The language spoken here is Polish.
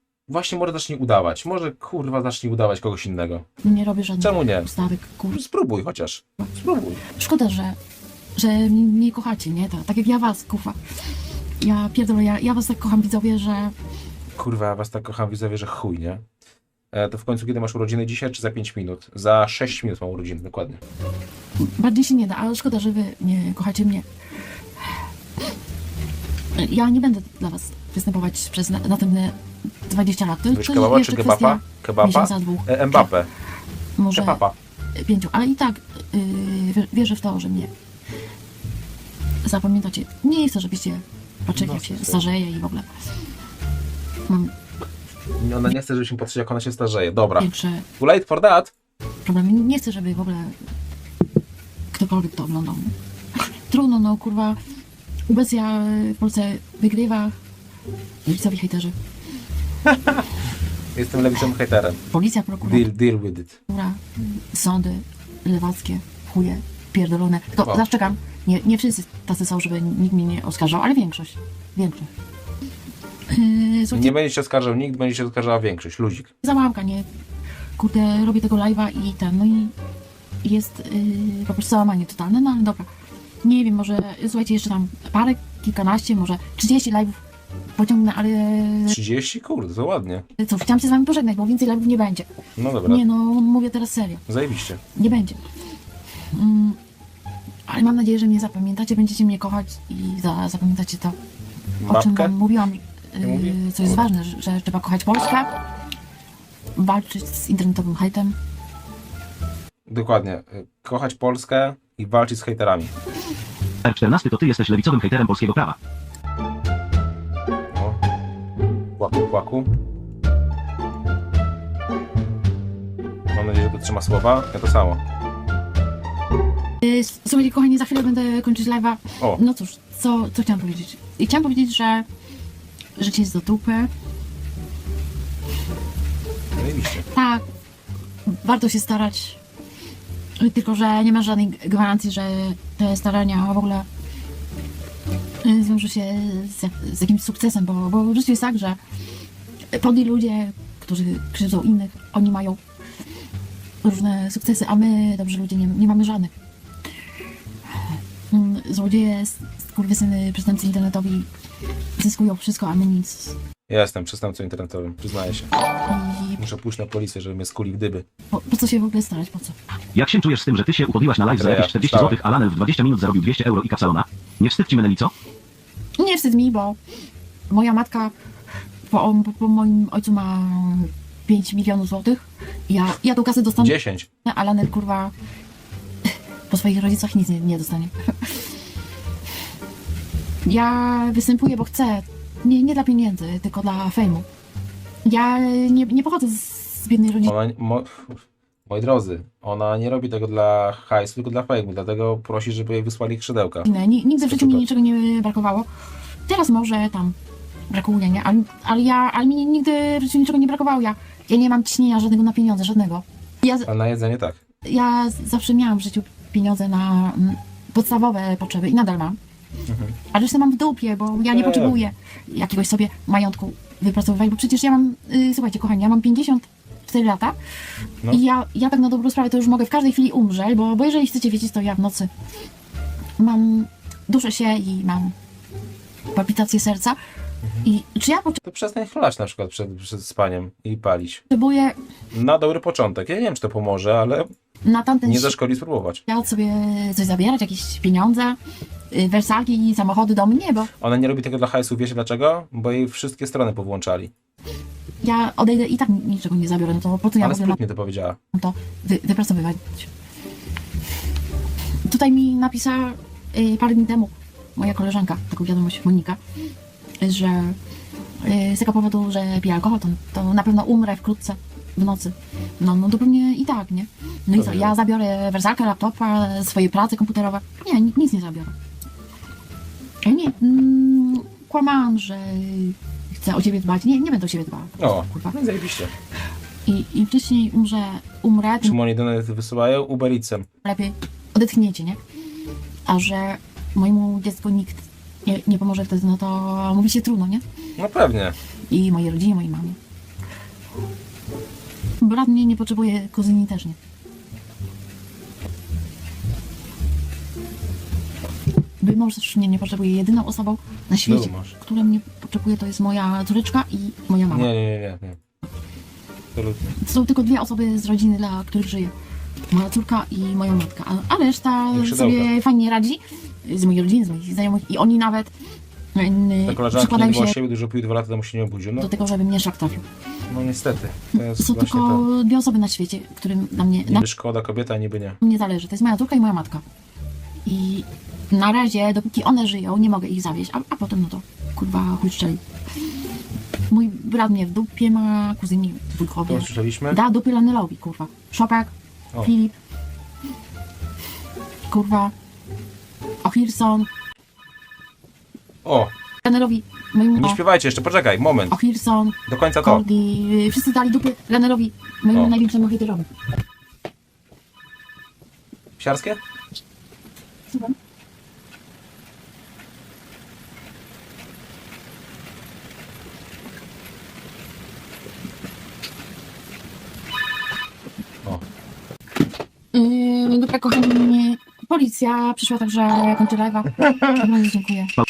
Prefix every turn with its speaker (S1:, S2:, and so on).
S1: właśnie może zacznij udawać. Może kurwa zacznij udawać kogoś innego.
S2: Nie robię żadnych
S1: Czemu nie?
S2: ustawek, kur...
S1: Spróbuj chociaż. Spróbuj.
S2: Szkoda, że, że mnie nie kochacie, nie? Tak, tak jak ja was, kurwa. Ja pierdolę, ja, ja was tak kocham, widzowie, że
S1: Kurwa, ja was tak kocham, widzowie, że chuj, nie? E, to w końcu kiedy masz urodziny dzisiaj, czy za 5 minut? Za 6 minut mam urodziny, dokładnie.
S2: bardziej się nie da, ale szkoda, że wy nie kochacie mnie. Ja nie będę dla was występować przez na, następne 20 lat. To, to
S1: kebaba czy
S2: jeszcze
S1: kebaba?
S2: kwestia
S1: Kebaba?
S2: miesiąca, dwóch.
S1: E, Mbappe.
S2: Może
S1: Kebaba.
S2: pięciu, ale i tak yy, wierzę w to, że mnie zapamiętacie. Nie chcę, żebyście patrzyli,
S1: No,
S2: jak się
S1: to-
S2: starzeję i w ogóle mam
S1: Ona nie chce, żebyśmy patrzyli, jak ona się starzeje. Dobra.
S2: większe
S1: Too late for that.
S2: problemy. Nie chcę, żeby w ogóle ktokolwiek to oglądał. Trudno, no kurwa. Ubecja w Polsce wygrywa. Lewicowi hejterzy.
S1: Jestem lewicowym hejterem.
S2: Policja, prokuratura,
S1: Deal, deal with it.
S2: sądy lewackie, chuje, pierdolone. To
S1: O.
S2: zaszczekam. Nie, nie wszyscy tacy są, żeby nikt mnie nie oskarżał, ale większość. Większość. Yy, słuchajcie,
S1: Nie będzie się oskarżał nikt, będzie się oskarżała większość. Luzik.
S2: załamka, nie? Kurde, robię tego live'a i ten, no i jest yy, po prostu załamanie totalne, no ale dobra. Nie wiem, może, słuchajcie, jeszcze tam parę, kilkanaście, może 30 live'ów pociągnę, ale
S1: 30? Kurde, to ładnie.
S2: cóż, chciałam się z wami pożegnać, bo więcej live'ów nie będzie.
S1: No dobra.
S2: Nie no, mówię teraz serio.
S1: Zajebiście.
S2: Nie będzie. Mm, ale mam nadzieję, że mnie zapamiętacie, będziecie mnie kochać i za, zapamiętacie to, o czym
S1: Babkę?
S2: wam mówiłam, yy, co jest ważne, że, że trzeba kochać Polskę, walczyć z internetowym hejtem.
S1: Dokładnie. Y, Kochać Polskę i walczyć z hejterami.
S3: R14 to ty jesteś lewicowym hejterem polskiego prawa.
S1: O. Płaku, płaku. Mam nadzieję, że dotrzyma słowa. Ja to samo.
S2: Yy, Słuchajcie, kochani, za chwilę będę kończyć live'a.
S1: O.
S2: No cóż, co, co chciałam powiedzieć? I chciałam powiedzieć, że życie jest do dupy.
S1: Zajebiście.
S2: Tak, warto się starać. Tylko, że nie ma żadnej gwarancji, że starania w ogóle y, zwiążą się z, jak- z jakimś sukcesem, bo, bo w życiu jest tak, że podli ludzie, którzy krzywdzą innych, oni mają różne sukcesy, a my, dobrzy ludzie, nie, nie mamy żadnych. Mm, Złodzieje, skurwysyny, przestępcy internetowi zyskują wszystko, a my nic.
S1: Ja jestem przestępcą internetowym, przyznaję się.
S2: I
S1: Muszę pójść na policję, żeby mnie skuli gdyby.
S2: po, po co się w ogóle starać, po co?
S3: Jak się czujesz z tym, że ty się upodliłaś na live za jakieś 40
S1: wstałem.
S3: zł, a Lanel w 20 minut zarobił 200 euro i kapsalona? Nie wstyd ci Meneli, co?
S2: Nie wstyd mi, bo moja matka po, po, po moim ojcu ma 5 milionów złotych. Ja, ja tą kasę dostanę,
S1: 10.
S2: a Laner kurwa po swoich rodzicach nic nie, nie dostanie. Ja występuję, bo chcę. Nie, nie dla pieniędzy, tylko dla fejmu. Ja nie, nie pochodzę z, z biednej rodziny.
S1: Ona, mo, moi drodzy, ona nie robi tego dla hajsu, tylko dla fejmu, dlatego prosi, żeby jej wysłali skrzydełka.
S2: Ni- Nigdy w życiu mi
S1: Super.
S2: niczego nie brakowało. Teraz może tam brakuje, nie? Ale, ale ja, ale mi nigdy w życiu niczego nie brakowało. Ja, ja nie mam ciśnienia żadnego na pieniądze, żadnego. Ja, z-
S1: A na jedzenie tak.
S2: ja z- zawsze miałam w życiu pieniądze na mm, podstawowe potrzeby i nadal mam. A resztę mam w dupie, bo ja nie
S1: Nie.
S2: potrzebuję jakiegoś sobie majątku wypracowywać, bo przecież ja mam, y, słuchajcie kochani, ja mam 54 lata
S1: No.
S2: i ja, ja tak na dobrą sprawę to już mogę w każdej chwili umrzeć, bo, bo jeżeli chcecie wiedzieć, to ja w nocy mam, duszę się i mam palpitację serca i czy ja
S1: To przestań chlać na przykład przed, przed spaniem i palić.
S2: potrzebuję
S1: Na dobry początek. Ja nie wiem, czy to pomoże, ale
S2: na tamten
S1: nie zaszkodzi spróbować.
S2: sobie coś zabierać, jakieś pieniądze, y, wersalki, samochody, domy, nie, bo
S1: Ona nie robi tego dla hajsu, wiecie dlaczego? Bo jej wszystkie strony powłączali.
S2: ja odejdę i tak niczego nie zabiorę, no to po co ja
S1: Ale
S2: w ogóle mam
S1: sprytnie to powiedziała.
S2: to wy, wypracowywać. Tutaj mi napisała y, parę dni temu moja koleżanka, taką wiadomość Monika, że y, z tego powodu, że piję alkohol, to, to na pewno umrę wkrótce w nocy. No, no to pewnie i tak, nie? No i co, ja zabiorę wersalkę, laptopa, swoje prace komputerowe? Nie, ni- nic nie zabiorę. Ja nie, mm, kłamałam, że chcę o ciebie dbać. Nie, nie będę o ciebie dbała.
S1: O,
S2: Kurwa.
S1: no i zajebiście.
S2: I im wcześniej umrze, umrę,
S1: Czemu oni donety wysyłają? Uber Eatsem.
S2: lepiej odetchniecie, nie? A że mojemu dziecku nikt nie, nie pomoże wtedy, no to mówi się trudno, nie?
S1: No pewnie.
S2: I mojej rodzinie, mojej mamie. Brat mnie nie potrzebuje, kuzyni też nie. Wy mąż mnie nie potrzebuje. Jedyną osobą na świecie, która mnie potrzebuje, to jest moja córeczka i moja mama.
S1: Nie, nie, nie, nie. nie. Absolutnie.
S2: Są tylko dwie osoby z rodziny, dla których żyję. Moja córka i moja matka. A, a reszta sobie fajnie radzi z mojej rodziny, z moich znajomych. I oni nawet Yy,
S1: Ta koleżanka nie
S2: się
S1: siebie, dużo pił dwa lata, temu się nie obudził. No,
S2: do tego, żeby mnie szlak trafił.
S1: no niestety. To jest
S2: Są tylko
S1: to.
S2: dwie osoby na świecie, którym na mnie, na
S1: Niby szkoda kobieta, niby nie.
S2: mnie zależy. To jest moja córka i moja matka. I na razie, dopóki one żyją, nie mogę ich zawieść, a, a potem no to kurwa chuj szczeli. Mój brat mnie w dupie ma, kuzyni
S1: To
S2: wujkowie.
S1: usłyszeliśmy.
S2: Da dupy Lanelowi, kurwa. Szopek,
S1: O.
S2: Filip, kurwa, Ohilson,
S1: O,
S2: Lanelowi, mojemu
S1: nie śpiewajcie jeszcze, poczekaj, moment.
S2: Ohilson,
S1: Do końca to.
S2: Y, wszyscy dali dupy Lanelowi, mojemu
S1: O.
S2: największemu hejterowi.
S1: Psiarskie? O,
S2: Dobra, kochani, policja przyszła, także live'a. Bardzo dziękuję.